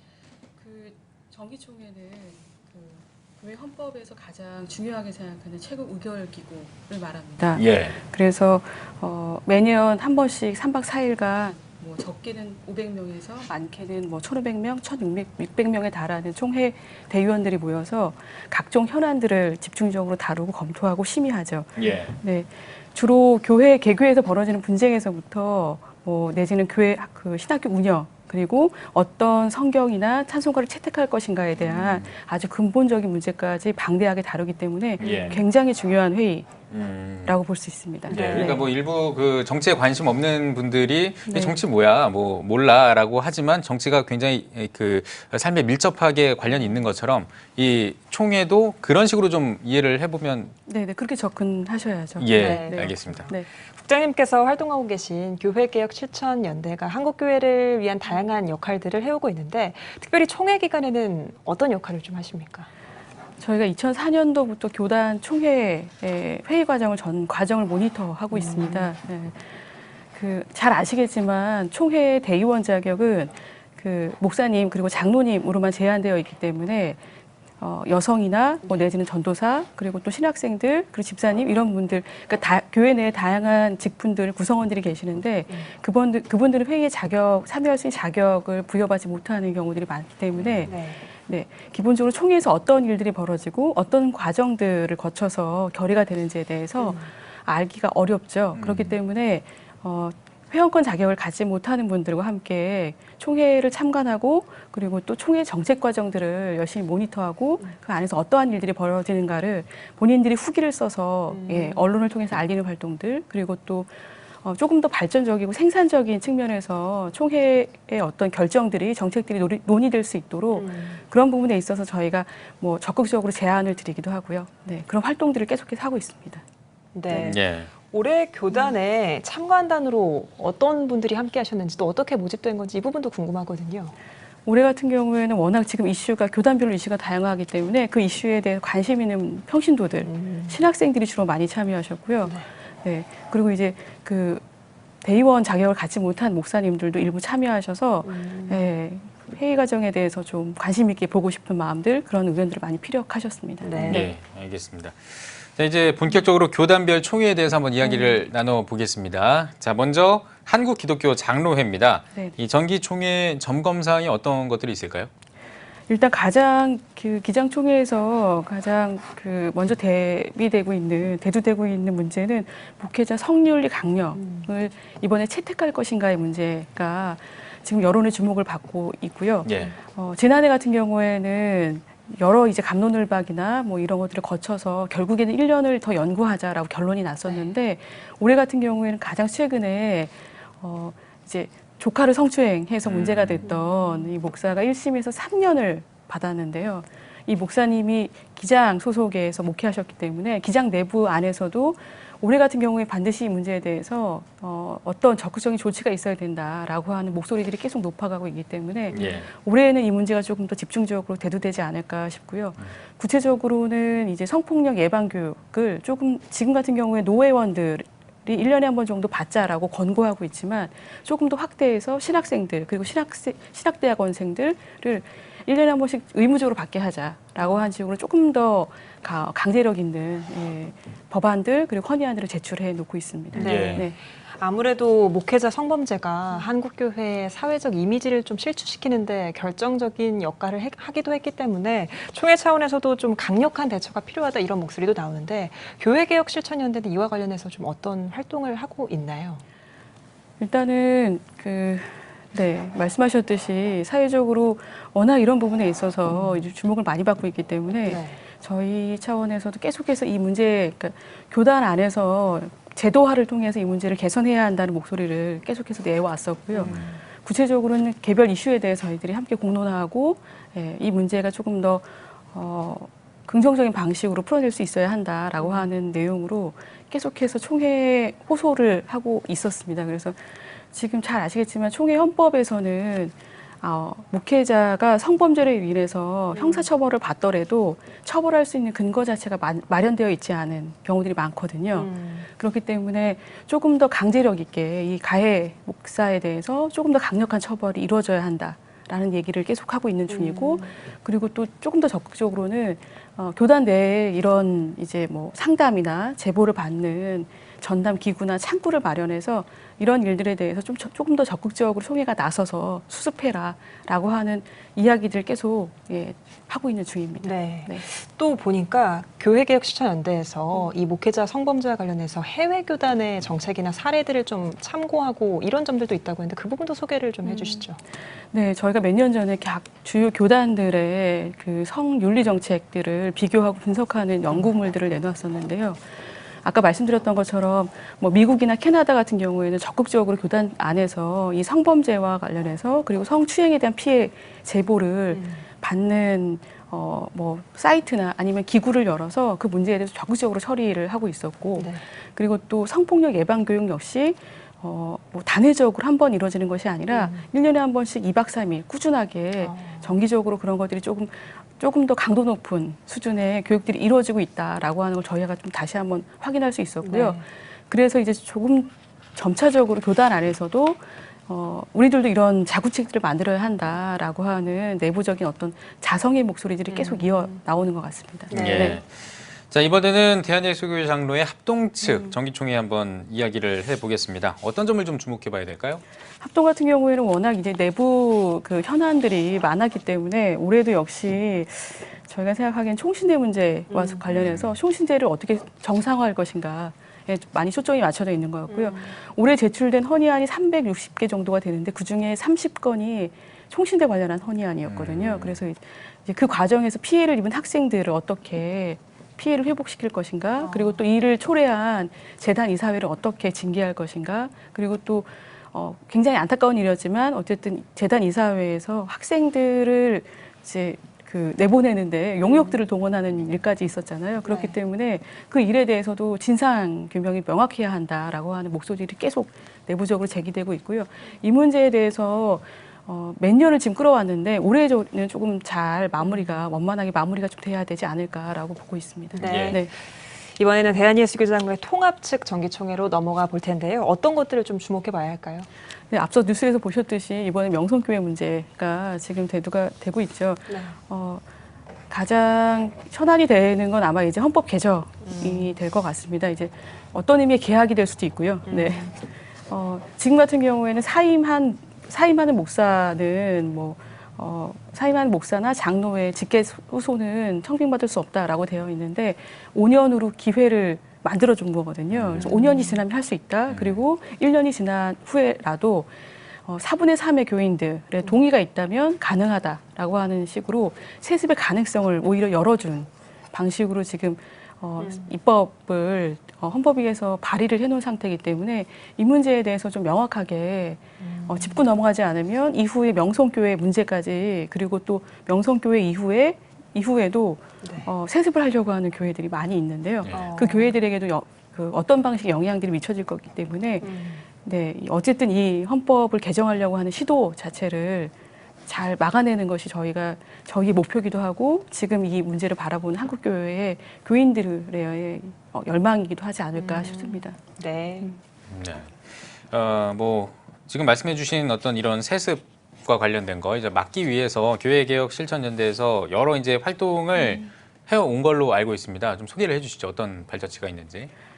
그 정기총회는 그 교회 헌법에서 가장 중요하게 생각하는 최고 의결 기구를 말합니다. 예. 그래서 어, 매년 한 번씩 3박 4일간 뭐 적게는 500명에서 많게는 뭐 1,500명, 1,600명에 달하는 총회 대의원들이 모여서 각종 현안들을 집중적으로 다루고 검토하고 심의하죠. 예. 네, 주로 교회 개교에서 벌어지는 분쟁에서부터 뭐 내지는 교회 그 신학교 운영 그리고 어떤 성경이나 찬송가를 채택할 것인가에 대한 아주 근본적인 문제까지 방대하게 다루기 때문에 예. 굉장히 중요한 회의 라고 음. 볼수 있습니다. 네, 그러니까 뭐 일부 그 정치에 관심 없는 분들이 네. 정치 뭐야 뭐 몰라라고 하지만 정치가 굉장히 그 삶에 밀접하게 관련이 있는 것처럼 이 총회도 그런 식으로 좀 이해를 해보면 네, 네, 그렇게 접근하셔야죠. 예 네. 알겠습니다. 네. 국장님께서 활동하고 계신 교회개혁 실천 연대가 한국 교회를 위한 다양한 역할들을 해오고 있는데 특별히 총회 기간에는 어떤 역할을 좀 하십니까? 저희가 2004년도부터 교단 총회의 회의 과정을 전 과정을 모니터하고 있습니다. 네. 그잘 아시겠지만 총회 대의원 자격은 그 목사님 그리고 장로님으로만 제한되어 있기 때문에 어, 여성이나 뭐 내지는 전도사 그리고 또 신학생들 그리고 집사님 이런 분들 그러니까 다, 교회 내에 다양한 직분들 구성원들이 계시는데 그분들 그분들은 회의에 자격 참여할 수 있는 자격을 부여받지 못하는 경우들이 많기 때문에 네. 네, 기본적으로 총회에서 어떤 일들이 벌어지고 어떤 과정들을 거쳐서 결의가 되는지에 대해서 알기가 어렵죠. 음. 그렇기 때문에 어, 회원권 자격을 갖지 못하는 분들과 함께 총회를 참관하고 그리고 또 총회 정책 과정들을 열심히 모니터하고 그 안에서 어떠한 일들이 벌어지는가를 본인들이 후기를 써서 음. 예, 언론을 통해서 알리는 활동들 그리고 또 어, 조금 더 발전적이고 생산적인 측면에서 총회의 어떤 결정들이 정책들이 논의, 논의될 수 있도록 음. 그런 부분에 있어서 저희가 뭐 적극적으로 제안을 드리기도 하고요. 네, 그런 활동들을 계속해서 하고 있습니다. 네. 예. 올해 교단에 참관단으로 어떤 분들이 함께 하셨는지 또 어떻게 모집된 건지 이 부분도 궁금하거든요. 올해 같은 경우에는 워낙 지금 이슈가 교단별로 이슈가 다양하기 때문에 그 이슈에 대해 관심 있는 평신도들, 음. 신학생들이 주로 많이 참여하셨고요. 네. 네. 그리고 이제 그 대의원 자격을 갖지 못한 목사님들도 일부 참여하셔서 음. 네, 회의 과정에 대해서 좀 관심 있게 보고 싶은 마음들 그런 의견들을 많이 피력하셨습니다. 네. 네, 알겠습니다. 자, 이제 본격적으로 교단별 총회에 대해서 한번 이야기를 나눠 보겠습니다. 자, 먼저 한국 기독교 장로회입니다. 네. 이 정기 총회 점검 사항이 어떤 것들이 있을까요? 일단 가장 그 기장총회에서 가장 그 먼저 대비되고 있는 대두되고 있는 문제는 목회자 성윤리 강령을 이번에 채택할 것인가의 문제가 지금 여론의 주목을 받고 있고요. 예. 어, 지난해 같은 경우에는 여러 이제 감론을박이나 뭐 이런 것들을 거쳐서 결국에는 1년을 더 연구하자라고 결론이 났었는데 올해 같은 경우에는 가장 최근에 어, 이제 조카를 성추행해서 문제가 됐던 이 목사가 1심에서 3년을 받았는데요. 이 목사님이 기장 소속에서 목회하셨기 때문에 기장 내부 안에서도 올해 같은 경우에 반드시 이 문제에 대해서 어, 어떤 적극적인 조치가 있어야 된다라고 하는 목소리들이 계속 높아가고 있기 때문에 예. 올해는 이 문제가 조금 더 집중적으로 대두되지 않을까 싶고요. 구체적으로는 이제 성폭력 예방 교육을 조금 지금 같은 경우에 노회원들 이 1년에 한 번 정도 받자라고 권고하고 있지만 조금 더 확대해서 신학생들 그리고 신학생 신학대학원생들을 1년에 한 번씩 의무적으로 받게 하자라고 한 식으로 조금 더 가- 강제력 있는 예, 법안들 그리고 건의안들을 제출해 놓고 있습니다. 네. 네. 아무래도 목회자 성범죄가 한국 교회의 사회적 이미지를 좀 실추시키는데 결정적인 역할을 해- 하기도 했기 때문에 총회 차원에서도 좀 강력한 대처가 필요하다 이런 목소리도 나오는데 교회 개혁 실천 연대는 이와 관련해서 좀 어떤 활동을 하고 있나요? 일단은 그 네, 말씀하셨듯이 사회적으로 워낙 이런 부분에 있어서 주목을 많이 받고 있기 때문에 네. 저희 차원에서도 계속해서 이 문제, 그러니까 교단 안에서 제도화를 통해서 이 문제를 개선해야 한다는 목소리를 계속해서 내왔었고요. 음. 구체적으로는 개별 이슈에 대해서 저희들이 함께 공론화하고 예, 이 문제가 조금 더 어, 긍정적인 방식으로 풀어낼 수 있어야 한다라고 하는 내용으로 계속해서 총회 호소를 하고 있었습니다. 그래서 지금 잘 아시겠지만 총회 헌법에서는 어, 목회자가 성범죄로 인해서 형사처벌을 받더라도 처벌할 수 있는 근거 자체가 마, 마련되어 있지 않은 경우들이 많거든요. 음. 그렇기 때문에 조금 더 강제력 있게 이 가해 목사에 대해서 조금 더 강력한 처벌이 이루어져야 한다 라는 얘기를 계속 하고 있는 중이고 그리고 또 조금 더 적극적으로는 어, 교단 내에 이런 이제 뭐 상담이나 제보를 받는 전담 기구나 창구를 마련해서 이런 일들에 대해서 좀 저- 조금 더 적극적으로 총회가 나서서 수습해라라고 하는 이야기들 계속 예, 하고 있는 중입니다. 네. 네. 또 보니까 교회개혁 실천연대에서 이 목회자 성범죄와 관련해서 해외 교단의 정책이나 사례들을 좀 참고하고 이런 점들도 있다고 했는데 그 부분도 소개를 좀 해주시죠. 네, 저희가 몇 년 전에 각 주요 교단들의 그 성윤리 정책들을 비교하고 분석하는 연구물들을 내놓았었는데요. 아까 말씀드렸던 것처럼 뭐 미국이나 캐나다 같은 경우에는 적극적으로 교단 안에서 이 성범죄와 관련해서 그리고 성추행에 대한 피해 제보를 음. 받는 어 뭐 사이트나 아니면 기구를 열어서 그 문제에 대해서 적극적으로 처리를 하고 있었고 네. 그리고 또 성폭력 예방 교육 역시 어, 뭐 단회적으로 한 번 이루어지는 것이 아니라 음. 일 년에한 번씩 이박삼일 꾸준하게 어. 정기적으로 그런 것들이 조금 조금 더 강도 높은 수준의 교육들이 이루어지고 있다라고 하는 걸 저희가 좀 다시 한번 확인할 수 있었고요. 네. 그래서 이제 조금 점차적으로 교단 안에서도 어, 우리들도 이런 자구책들을 만들어야 한다라고 하는 내부적인 어떤 자성의 목소리들이 계속 이어 나오는 것 같습니다. 네. 예. 자 이번에는 대한예수교 장로의 합동 측 정기총회 한번 이야기를 해보겠습니다. 어떤 점을 좀 주목해봐야 될까요? 합동 같은 경우에는 워낙 이제 내부 그 현안들이 많았기 때문에 올해도 역시 저희가 생각하기엔 총신대 문제와 관련해서 총신대를 어떻게 정상화할 것인가에 많이 초점이 맞춰져 있는 거였고요. 올해 제출된 헌의안이 360개 정도가 되는데 그 중에 30건이 총신대 관련한 헌의안이었거든요. 음. 그래서 이제 그 과정에서 피해를 입은 학생들을 어떻게 피해를 회복시킬 것인가, 그리고 또 이를 초래한 재단 이사회를 어떻게 징계할 것인가, 그리고 또 어, 굉장히 안타까운 일이었지만 어쨌든 재단 이사회에서 학생들을 이제 그 내보내는데 용역들을 동원하는 일까지 있었잖아요. 그렇기 네. 때문에 그 일에 대해서도 진상 규명이 명확해야 한다라고 하는 목소리들이 계속 내부적으로 제기되고 있고요. 이 문제에 대해서 어, 몇 년을 지금 끌어왔는데 올해는 조금 잘 마무리가 원만하게 마무리가 좀 돼야 되지 않을까라고 보고 있습니다. 네. 네. 이번에는 대한예수교 장로의 통합 측 정기총회로 넘어가 볼 텐데요. 어떤 것들을 좀 주목해 봐야 할까요? 네, 앞서 뉴스에서 보셨듯이 이번에 명성교회 문제가 지금 대두가 되고 있죠. 네. 어, 가장 현안이 되는 건 아마 이제 헌법 개정이 될것 같습니다. 이제 어떤 의미의 개혁이 될 수도 있고요. 네. 어, 지금 같은 경우에는 사임한 사임하는 목사는 뭐 어, 사임하는 목사나 장로의 직계 후손은 청빙받을 수 없다라고 되어 있는데 5년으로 기회를 만들어 준 거거든요. 그래서 5년이 지나면 할 수 있다. 그리고 1년이 지난 후에라도 어, 4분의 3의 교인들의 동의가 있다면 가능하다라고 하는 식으로 세습의 가능성을 오히려 열어준 방식으로 지금 어, 입법을 어, 헌법위에서 발의를 해놓은 상태이기 때문에 이 문제에 대해서 좀 명확하게 어, 짚고 넘어가지 않으면 이후에 명성교회 문제까지 그리고 또 명성교회 이후에 이후에도 네. 어, 세습을 하려고 하는 교회들이 많이 있는데요. 네. 어. 그 교회들에게도 여- 그 어떤 방식의 영향들이 미쳐질 거기 때문에 음. 네, 어쨌든 이 헌법을 개정하려고 하는 시도 자체를 잘 막아내는 것이 저희가 저희 목표기도 하고 지금 이 문제를 바라보는 한국 교회의 교인들의 어, 열망이기도 하지 않을까 음. 싶습니다. 네. 네. 어, 뭐 지금 말씀해주신 어떤 이런 세습 과 관련된 거 이제 막기 위해서 교회개혁 실천연대에서 여러 이제 활동을 해온 걸로 알고 있습니다. 좀 소개를 해주시죠. 어떤 발자취가 있는지.